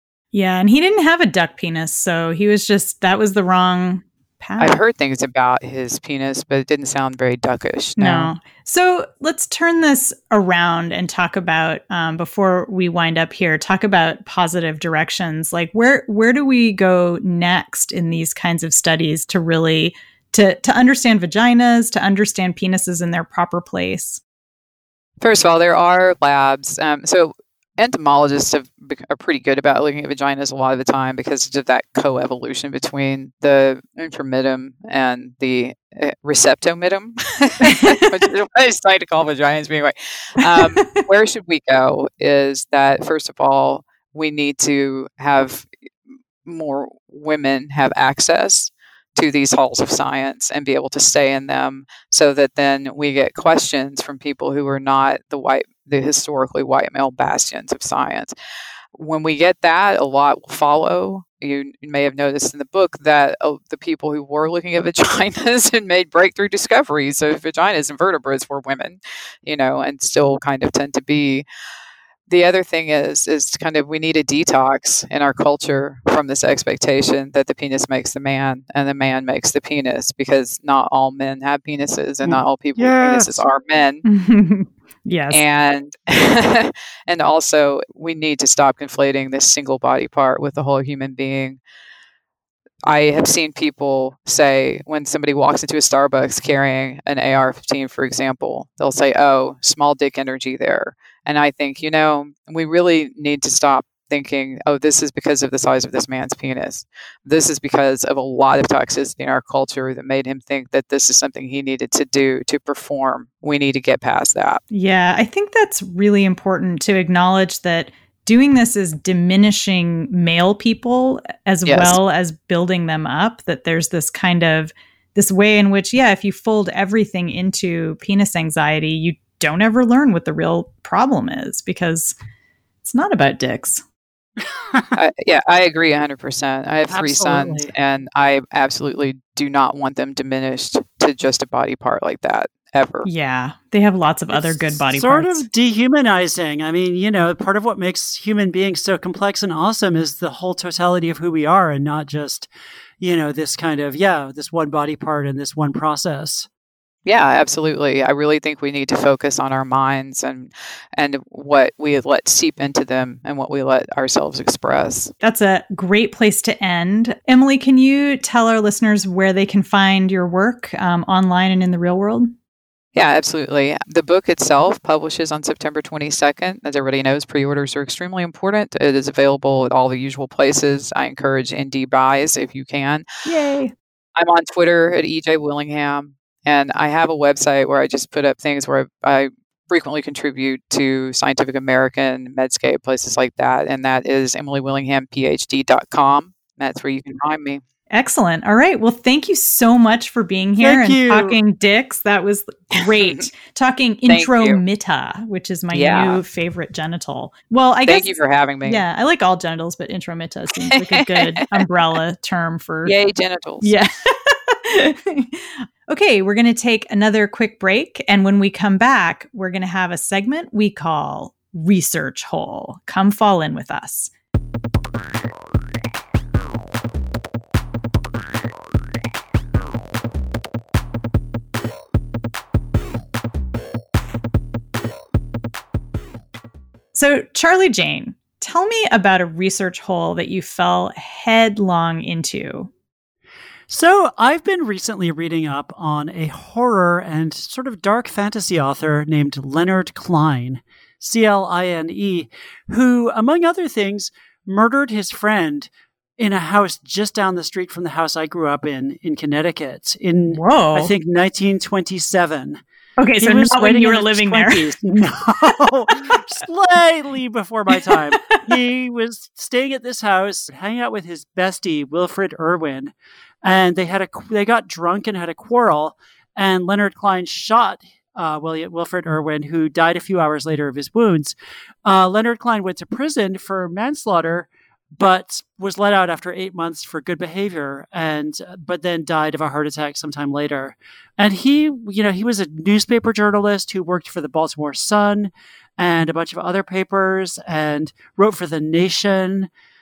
Yeah, and he didn't have a duck penis, so he was just that was the wrong path. I've heard things about his penis, but it didn't sound very duckish. No. No. So let's turn this around and talk about um, before we wind up here. Talk about positive directions. Like where where do we go next in these kinds of studies to really to to understand vaginas, to understand penises in their proper place? First of all, there are labs. Um, so entomologists have, are pretty good about looking at vaginas a lot of the time because of that coevolution between the intromittum and the uh, receptomitum, which is what I decided to call vaginas. But anyway, um, where should we go? Is that first of all, we need to have more women have access to these halls of science and be able to stay in them so that then we get questions from people who are not the white the historically white male bastions of science. When we get that a lot will follow. You may have noticed in the book that uh, the people who were looking at vaginas and made breakthrough discoveries of vaginas and vertebrates were women you know and still kind of tend to be. The other thing is is kind of we need a detox in our culture from this expectation that the penis makes the man and the man makes the penis because not all men have penises and not all people Yes. with penises are men yes. and and also we need to stop conflating this single body part with the whole human being i have seen people say when somebody walks into a starbucks carrying an ar-15 for example they'll say oh small dick energy there and i think you know we really need to stop thinking oh this is because of the size of this man's penis this is because of a lot of toxicity in our culture that made him think that this is something he needed to do to perform we need to get past that Yeah, I think that's really important to acknowledge that doing this is diminishing male people as Yes. well as building them up. That there's this kind of this way in which, yeah, if you fold everything into penis anxiety, you don't ever learn what the real problem is because it's not about dicks. I, yeah, I agree 100%. I have three sons, and I absolutely do not want them diminished to just a body part like that ever. Yeah, they have lots of other good body sort parts. Sort of dehumanizing. I mean, you know, part of what makes human beings so complex and awesome is the whole totality of who we are and not just, you know, this kind of, yeah, this one body part and this one process. Yeah, absolutely. I really think we need to focus on our minds and and what we let seep into them and what we let ourselves express. That's a great place to end. Emily, can you tell our listeners where they can find your work um, online and in the real world? Yeah, absolutely. The book itself publishes on September 22nd. As everybody knows, pre orders are extremely important. It is available at all the usual places. I encourage indie buys if you can. Yay. I'm on Twitter at EJ Willingham, and I have a website where I just put up things where I, I frequently contribute to Scientific American, Medscape, places like that, and that is emilywillinghamphd.com. That's where you can find me. Excellent. All right. Well, thank you so much for being here Thank and you. talking dicks. That was great. talking Thank you. intromitta, which is my Yeah. new favorite genital. Well, I Thank guess you for having me. Yeah, I like all genitals, but intromitta seems like a good umbrella term for Yay, genitals. Yeah. okay, we're going to take another quick break. And when we come back, we're going to have a segment we call Research Hole. Come fall in with us. So, Charlie Jane, tell me about a research hole that you fell headlong into. So, I've been recently reading up on a horror and sort of dark fantasy author named Leonard Cline, C L I N E, who, among other things, murdered his friend in a house just down the street from the house I grew up in in Connecticut in Whoa. I think 1927. Okay, so He was not when you were living there. No, slightly before my time. He was staying at this house, hanging out with his bestie Wilfred Irwin, and they had a they got drunk and had a quarrel. And Leonard Cline shot uh, William Wilfred Irwin, who died a few hours later of his wounds. Uh, Leonard Cline went to prison for manslaughter, but was let out after eight months for good behavior, and but then died of a heart attack sometime later. And he, you know, he was a newspaper journalist who worked for the Baltimore Sun and a bunch of other papers, and wrote for the Nation.